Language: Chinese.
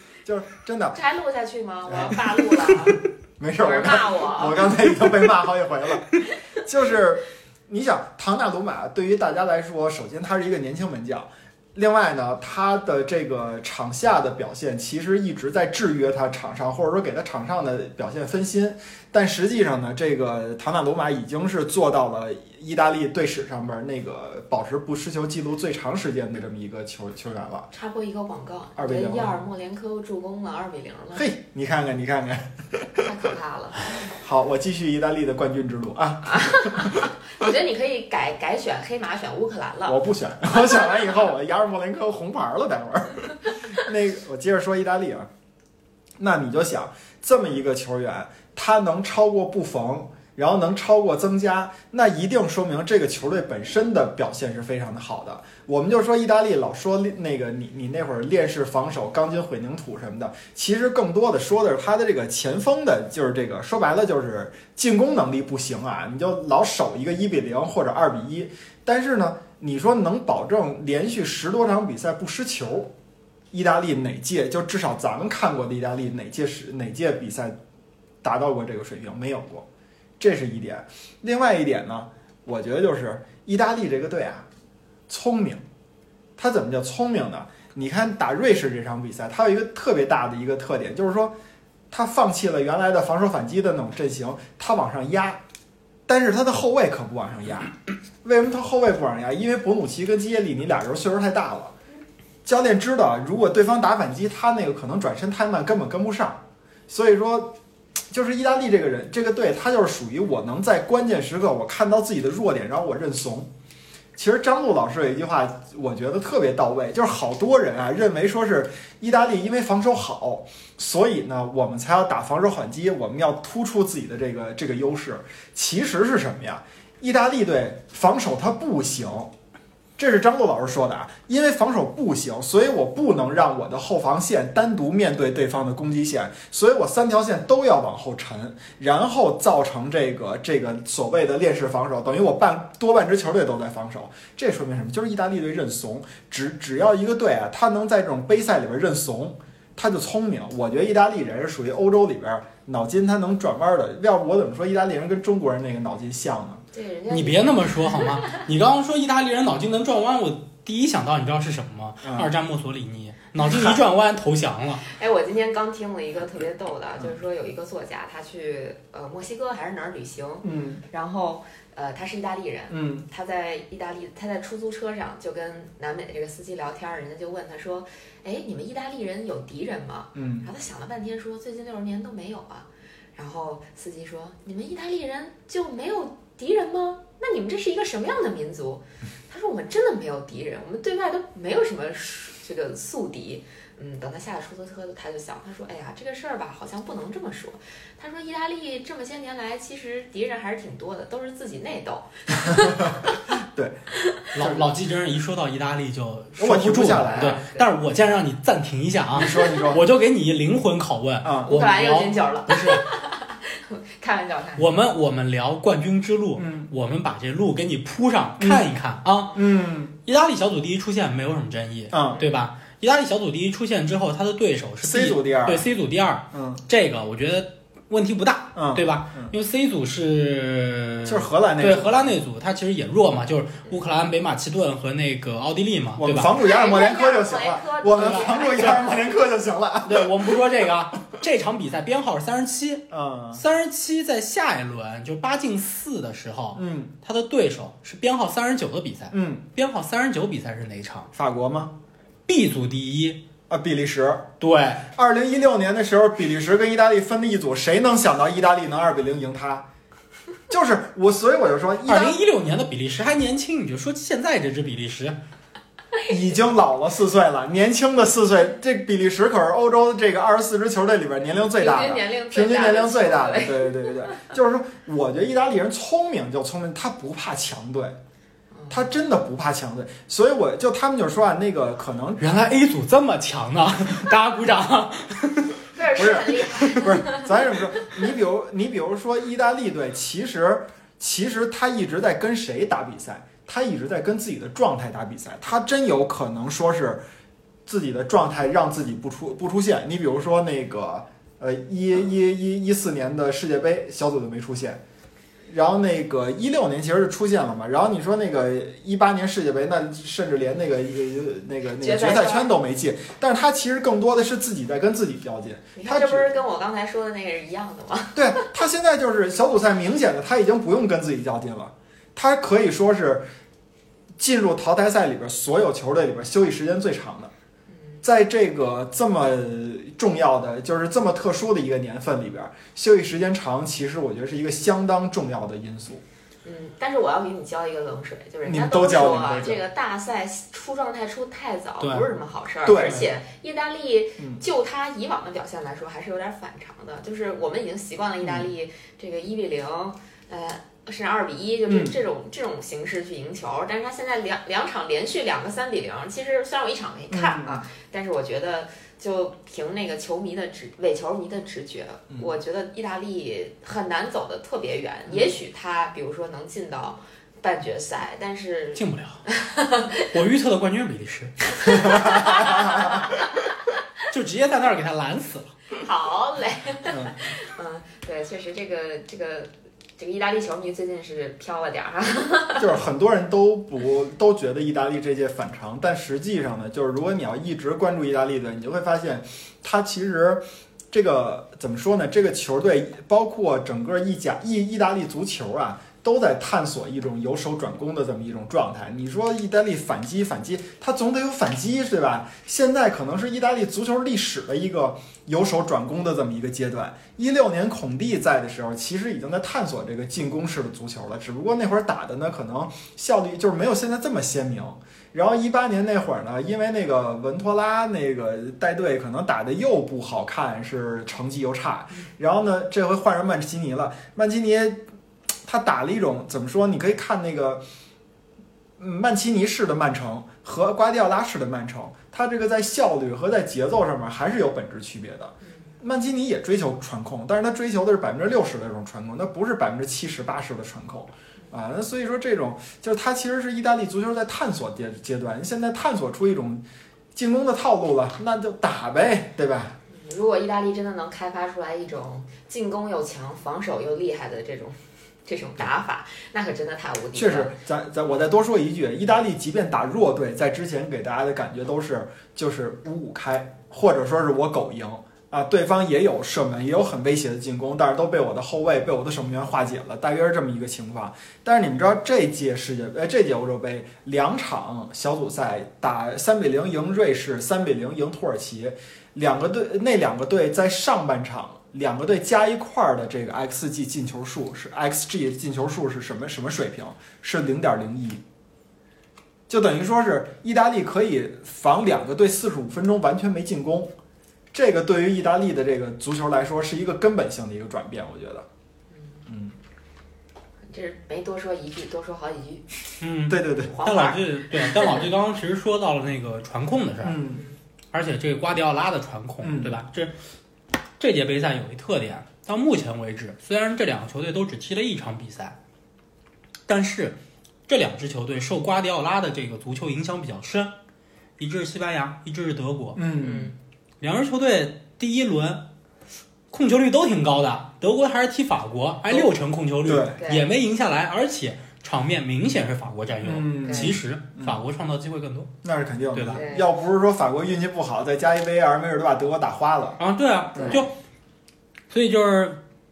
就是真的这还录下去吗？我要罢录 了啊，没事。有我人看骂我。 我刚才已经被骂好几回了， 就是你想唐纳鲁马对于大家来说，首先他是一个年轻门将，另外呢，他的这个场下的表现其实一直在制约他场上，或者说给他场上的表现分心。但实际上呢，这个唐纳鲁马已经是做到了意大利队史上面那个保持不失球记录最长时间的这么一个球球员了。插播一个广告， 2比0伊尔莫连科又助攻了二比零了，嘿，你看看，你看看，太可怕了！好，我继续意大利的冠军之路啊！我觉得你可以改改选黑马，选乌克兰了。我 不选，我选完以后，我亚尔莫连科红牌了。待会儿， 那个我接着说意大利啊，那你就想这么一个球员，他能超过布冯，然后能超过增加，那一定说明这个球队本身的表现是非常的好的。我们就说意大利老说那个你你那会儿练式防守、钢筋混凝土什么的，其实更多的说的是他的这个前锋的，就是这个说白了就是进攻能力不行啊，你就老守一个一比零或者二比一，但是呢。你说能保证连续十多场比赛不失球，意大利哪届就至少咱们看过的意大利哪届是哪届比赛达到过这个水平？没有过，这是一点。另外一点呢，我觉得就是意大利这个队啊，聪明。他怎么叫聪明呢？你看打瑞士这场比赛，他有一个特别大的一个特点，就是说他放弃了原来的防守反击的那种阵型，他往上压，但是他的后卫可不往上压。为什么他后卫不往上压？因为博努奇跟基耶利尼俩人岁数太大了，教练知道如果对方打反击，他那个可能转身太慢，根本跟不上。所以说，就是意大利这个人这个队，他就是属于我能在关键时刻我看到自己的弱点，然后我认怂。其实张璐老师有一句话，我觉得特别到位，就是好多人啊认为说是意大利因为防守好，所以呢我们才要打防守反击，我们要突出自己的这个这个优势。其实是什么呀？意大利队防守他不行，这是张璐老师说的啊，因为防守不行，所以我不能让我的后防线单独面对对方的攻击线，所以我三条线都要往后沉，然后造成这个这个所谓的劣势防守，等于我半多半支球队都在防守，这说明什么？就是意大利队认怂，只只要一个队啊，他能在这种杯赛里边认怂。他就聪明，我觉得意大利人是属于欧洲里边脑筋他能转弯的，要不我怎么说意大利人跟中国人那个脑筋像呢？对，人家你别那么说好吗？你刚刚说意大利人脑筋能转弯，我第一想到你知道是什么吗？嗯二战墨索里 尼脑筋一转弯投降了。哎，我今天刚听了一个特别逗的，就是说有一个作家，他去呃墨西哥还是哪儿旅行，嗯然后呃他是意大利人，嗯他在意大利，他在出租车上就跟南美这个司机聊天儿，人家就问他说：“哎，你们意大利人有敌人吗？”嗯，然后他想了半天说：“最近六十年都没有啊。”然后司机说：“你们意大利人就没有敌人吗？那你们这是一个什么样的民族？”他说：“我们真的没有敌人，我们对外都没有什么这个宿敌。”嗯，等他下了出租车，他就想，他说：“哎呀，这个事儿吧，好像不能这么说。”他说：“意大利这么些年来，其实敌人还是挺多的，都是自己内斗。”老老记者一说到意大利就我说停不住下了来，对。但是我先让你暂停一下啊你，说你说我就给你灵魂拷问。啊，乌我克兰们又聊进球了，不是 开玩笑，开玩笑。我们我们聊冠军之路，嗯我们把这路给你铺上嗯看一看啊。嗯意大利小组第一出线没有什么争议，啊对吧？意大利小组第一出线之后，他的对手是 C 第组第二，对 C 组第二，嗯这个我觉得问题不大，嗯，对吧嗯？因为 C 组是就是荷兰那对个，荷兰那组，它其实也弱嘛，就是乌克兰、北马其顿和那个奥地利嘛，我对们吧？防住雅尔莫连科就行了，我们防住雅尔莫连科就行了。对，我们不说这个啊，这场比赛编号是三十七，嗯三十七在下一轮就八进四的时候，嗯他的对手是编号三十九的比赛，嗯，编号三十九比赛是哪一场法国吗？ ？B 组第一，啊，比利时。对，二零一六年的时候，比利时跟意大利分了一组，谁能想到意大利能二比零赢他？就是我，所以我就说，意二大零利一六年的比利时还年轻，你就说现在这支比利时，已经老了四岁了，年轻的四岁。这比利时可是欧洲这个二十四支球队里边年龄最大的平均。年龄平均年龄最大的，的对对对对对，就是说，我觉得意大利人聪明就聪明，他不怕强队，他真的不怕强队，所以我就他们就说啊，那个可能原来 A 组这么强呢，大家鼓掌。队伍，不是是很厉害，不是， 咱这么说，你比如你比如说意大利队，其实其实他一直在跟谁打比赛？他一直在跟自己的状态打比赛，他真有可能说是自己的状态让自己不出不出现。你比如说那个呃一一一一四年的世界杯小组就没出现。然后那个一六年其实是出现了嘛，然后你说那个一八年世界杯，那甚至连那个那个那个决决赛赛圈圈都没进，但是他其实更多的是自己在跟自己较劲。你看这不是跟我刚才说的那个是一样的 吗？对他现在就是小组赛，明显的他已经不用跟自己较劲了，他可以说是进入淘汰赛里边所有球队里边休息时间最长的。在这个这么重要的，就是这么特殊的一个年份里边，休息时间长，其实我觉得是一个相当重要的因素。嗯，但是我要给你浇一个冷水，就是人你家们都浇说你啊们，都浇这个大赛出状态出太早，对不是什么好事儿。对而且意大利嗯就他以往的表现来说，还是有点反常的。就是我们已经习惯了意大嗯利这个一比零，呃，甚至二比一，就是嗯这种这种形式去赢球。但是他现在两两场连续两个三比零，其实虽然我一场没看啊，嗯但是我觉得，就凭那个球迷的直伪球迷的直觉，嗯我觉得意大利很难走得特别远。也许他比如说能进到半决赛，但是进不了。我预测的冠军是比利时，就直接在那儿给他拦死了。好嘞，嗯 嗯，对，确实这个这个这个意大利球迷最近是飘了点儿哈。 就是很多人都不都觉得意大利这届反常，但实际上呢，就是如果你要一直关注意大利的，你就会发现，它其实这个怎么说呢？这个球队包括整个意甲意意大利足球啊，都在探索一种由守转攻的这么一种状态。你说意大利反击反击，它总得有反击，对吧？现在可能是意大利足球历史的一个由守转攻的这么一个阶段。一六年孔蒂在的时候，其实已经在探索这个进攻式的足球了，只不过那会儿打的呢，可能效率就是没有现在这么鲜明。然后一八年那会儿呢，因为那个文托拉那个带队可能打的又不好看，是成绩又差。然后呢，这回换上曼奇尼了，曼奇尼他打了一种怎么说？你可以看那个，嗯，曼奇尼式的曼城和瓜迪奥拉式的曼城，他这个在效率和在节奏上面还是有本质区别的。曼基尼也追求传控，但是他追求的是百分之六十的这种传控，那不是百分之七十八十的传控啊。那所以说，这种就是他其实是意大利足球在探索阶阶段，现在探索出一种进攻的套路了，那就打呗，对吧？如果意大利真的能开发出来一种进攻又强、防守又厉害的这种这种打法，那可真的太无敌了。确实，咱咱我再多说一句，意大利即便打弱队，在之前给大家的感觉都是就是五五开，或者说是我狗赢。啊，对方也有射门，也有很威胁的进攻，但是都被我的后卫、被我的守门员化解了，大约是这么一个情况。但是你们知道这届世界呃这届欧洲杯两场小组赛打三比零赢瑞士，三比零赢土耳其，两个队那两个队在上半场两个队加一块儿的这个 xg 进球数是 xg 进球数是什么什么水平？是零点零一。就等于说是意大利可以防两个队四十五分钟完全没进攻。这个对于意大利的这个足球来说是一个根本性的一个转变，我觉得。嗯，这是没多说一句，多说好几句。嗯，对对对，黄但老牌，季对，但老季刚刚其实说到了那个传控的事儿，嗯而且这个瓜迪奥拉的传控，嗯对吧？这这届杯赛有一特点，到目前为止，虽然这两个球队都只踢了一场比赛，但是这两支球队受瓜迪奥拉的这个足球影响比较深，一支是西班牙，一支是德国，嗯，嗯，两支球队第一轮控球率都挺高的，德国还是踢法国，还六成控球率，对，对，也没赢下来，而且场面明显是法国占优。嗯，对其实嗯法国创造机会更多。那是肯定对的吧。嗯对要不是说法国运气不好，再加一 VR，没准都把德国打花了。啊，对啊，对就所以就是